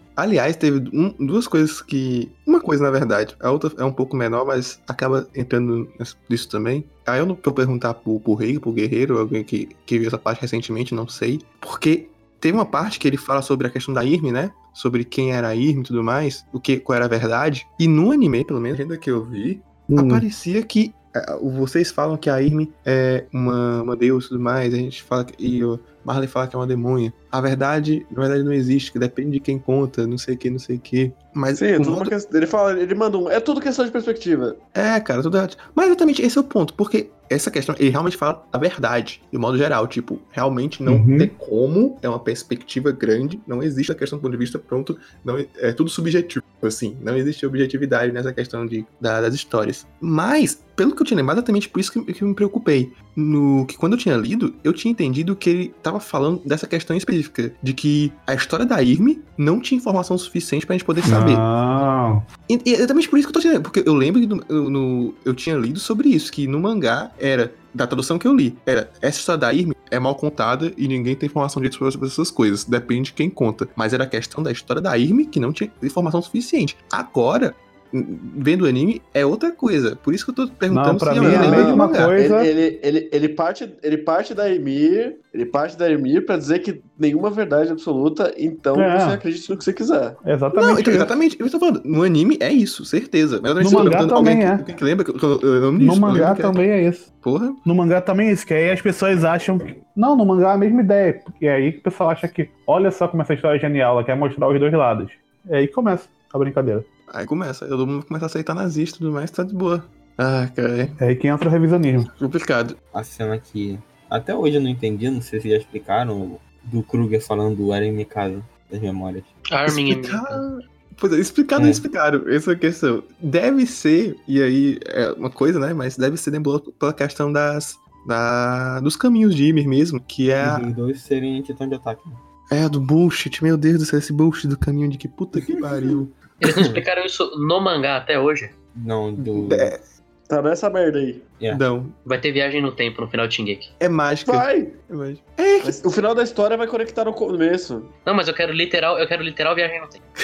Aliás, teve um- duas coisas que. Uma coisa, na verdade. A outra é um pouco menor, mas acaba entrando ness- nisso também. Aí eu não vou perguntar pro, pro rei, pro guerreiro, alguém que, que viu essa parte recentemente, não sei. Porque teve uma parte que ele fala sobre a questão da Irme, né? Sobre quem era a Irme e tudo mais, o que, qual era a verdade. E no anime, pelo menos, ainda que eu vi, Hum. Aparecia que ah, vocês falam que a Irme é uma, uma deusa e tudo mais, a gente fala que, e o Marley fala que é uma demônia. A verdade, na verdade, não existe, que depende de quem conta, não sei o que, não sei o que. Mas Sim, é o tudo uma modo- questão. Ele fala, ele manda um. É tudo questão de perspectiva. é, cara, tudo errado. Mas exatamente esse é o ponto, porque essa questão, ele realmente fala a verdade, de modo geral, tipo, realmente não Uhum. tem como, é uma perspectiva grande, não existe a questão do ponto de vista, pronto, não, é tudo subjetivo, assim, não existe objetividade nessa questão de, da- das histórias. Mas, pelo que eu tinha lembrado, é exatamente por isso que, que eu me preocupei, no que quando eu tinha lido, eu tinha entendido que ele tava falando dessa questão específica, de que a história da Irme não tinha informação suficiente pra gente poder saber. Não. E, e é exatamente por isso que eu tô dizendo, porque eu lembro que no, no- eu tinha lido sobre isso, que no mangá era, da tradução que eu li, era essa história da Irme é mal contada e ninguém tem informação direito sobre sobre essas coisas, depende de quem conta. Mas era a questão da história da Irme que não tinha informação suficiente. Agora, n- vendo o anime, é outra coisa. Por isso que eu tô perguntando Não, pra se mim eu é a lembro do mesma mangá. coisa. Ele, ele, ele, ele parte, ele parte da Emir, ele parte da Emir pra dizer que nenhuma verdade absoluta, então É. você acredita no que você quiser. Exatamente. Não, então, isso. exatamente. Eu tô falando, no anime é isso, certeza. Mas eu No tô mangá perguntando também alguém é. que- alguém que lembra que eu, que eu, eu não me No lembro mangá que é. também é isso. Porra. No mangá também é isso, que aí as pessoas acham. que- Não, no mangá é a mesma ideia. Porque é aí que o pessoal acha que, olha só como essa história é genial, ela quer mostrar os dois lados. É aí que começa a brincadeira. Aí começa, todo mundo começa a aceitar nazista e tudo mais, tá de boa. Ah, cara, é É aí que entra o revisionismo. complicado. A cena que até hoje eu não entendi, não sei se já explicaram, do Kruger falando do Eren Mikasa, das memórias. Armin Explicar- Pois é, explicar não É. explicaram, essa é a questão. Deve ser, e aí é uma coisa, né? Mas deve ser demorado pela questão das, da, dos caminhos de Ymir mesmo, que é, a- E Os dois serem titã de ataque. é a do bullshit. Meu Deus do céu, esse bullshit do caminho de que puta que pariu. Eles não explicaram isso no mangá até hoje. Não, do. É, Tá nessa merda aí. É. não, Vai ter viagem no tempo no final de Shingeki. é mágica. Vai! É mágica. Mas o final da história vai conectar no começo. Não, mas eu quero literal, eu quero literal viagem no tempo.